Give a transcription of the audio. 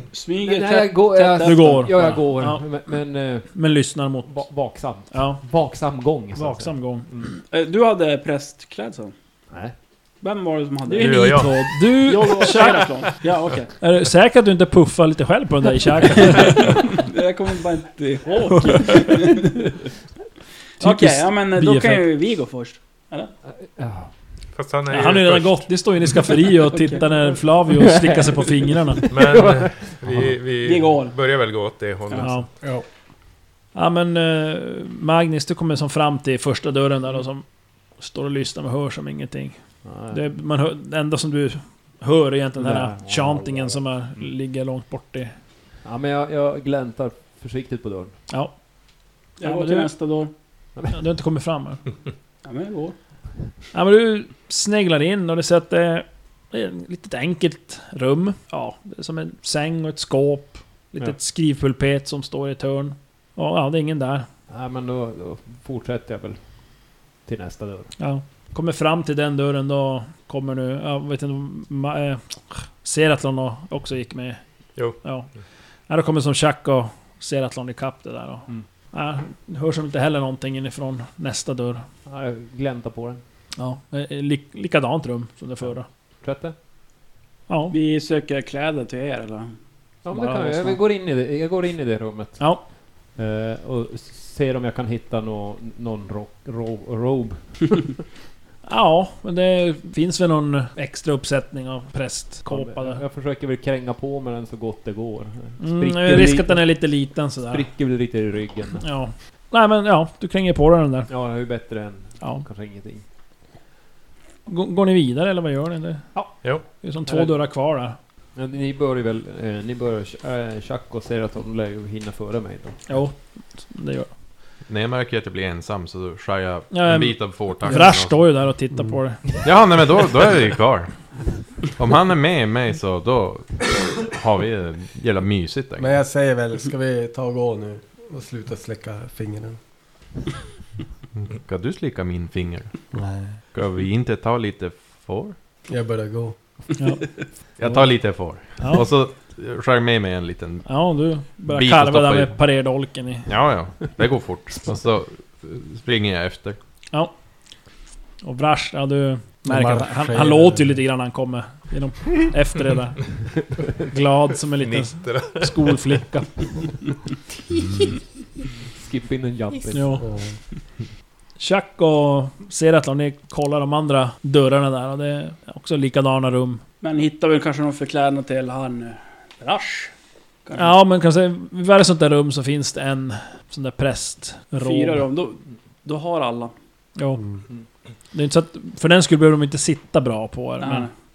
smyger Nej, nej, jag går, tätt jag, efter. Du går. Ja, jag går. Ja. Men, men eh, Men lyssnar mot... va- vaksam. Ja, Vaksam gång. så att vaksam gång. Eh, Du hade prästklädsel? Nej. Vem var det som hade Det är det? Du och jag. nitlåd. Du... Jag och Seratlon. Ja, okej. Är du säker att du inte puffar lite själv på den där i käken? Jag kommer bara inte ihåg. Okej, ja men eh, då bieffekt. kan ju vi gå först. säga. Ja. Fast han är Ja, han är ju redan först. gått. Det står inne i skafferiet och tittar när Flavio slickar sig på fingrarna. Men eh, vi, Vi vi går. börjar väl gå åt det hållet. Ja. Ja. ja men eh, Magnus, du kommer som fram till första dörren där och som står och lyssnar men hör som ingenting. Det, man hör, det enda som du hör är egentligen den här Nej. chantingen som är, ligger långt bort i... Ja, men jag, jag gläntar försiktigt på dörren. Ja. Jag Ja, går men till du- nästa dörr. Ja, Du har inte kommit fram än. Ja men jag går. Ja, men du sneglar in och du ser att det är ett litet enkelt rum. Ja, det är som en säng och ett skåp. Litet Ja. skrivpulpet som står i ett hörn. Och, ja, det är ingen där. Nej, men då, då fortsätter jag väl till nästa dörr. Ja. Kommer fram till den dörren då kommer du... Jag vet inte om... Ma- eh, Seratlon och- också gick med. Jo. Ja. ja då kommer som Chuck och Seratlon ikapp det där och, Mm. ja, Hörs som inte heller någonting inifrån nästa dörr. Ja, jag gläntar på den. Ja, eh, lik, likadant rum som det förra. Fortsätter. Ja. Vi söker kläder till er eller? Ja, men Bara det kan jag. lyssna. Jag går in i det, jag går in i det rummet. Ja. Eh, och ser om jag kan hitta nå, någon rock, ro, robe. Ja, men det finns väl någon extra uppsättning av prästkåpa där. Jag försöker väl kränga på med den så gott det går. Mm, det väl är risk lite- att den är lite liten sådär. spricker väl lite i ryggen. Ja. Nej men ja, du kränger på dig den där. Ja, jag är ju bättre än Ja. kanske ingenting. Går, går ni vidare eller vad gör ni? Det- Ja. Jo. Det är som två Eller- dörrar kvar där. Men ni börjar väl... Eh, ni börjar... Eh, Chuck och säger att de lär ju hinna före mig då. Jo, det gör När jag märker att jag blir ensam så skär jag Ja, men- en bit av fårtacken. Vrash står ju där och tittar på det. Ja, nej men då, då är jag ju kvar. Om han är med mig så då har vi det jävla mysigt. där. Men jag säger väl, ska vi ta och gå nu? Och sluta släcka fingrarna. Ska du slicka min finger? Nej. Ska vi inte ta lite får? Jag börjar gå. Jag tar lite får. Ja, Och så skär jag med mig en liten... ja du börjar Bit och karva där stoppa i. med parerdolken i. Ja, ja. Det går fort. Och så springer jag efter. Och Vrash, ja du märker att han, han marscherar. låter ju lite grann när han kommer. Genom, efter det där. Glad som en liten Nittra. skolflicka. Skip in en jump. in. Jo. Chuck och Seratlon, ni kollar de andra dörrarna där och det är också likadana rum. Men hittar väl kanske någon förklädnad till han... eh, Rasch? Kanske. Ja men kan säga, i varje sånt där rum så finns det en sån där prästrob. Fyra rum, då, då har alla. Jo. Det är inte så att, för den skulle behöver de inte sitta bra på er. Nej, Men, nej.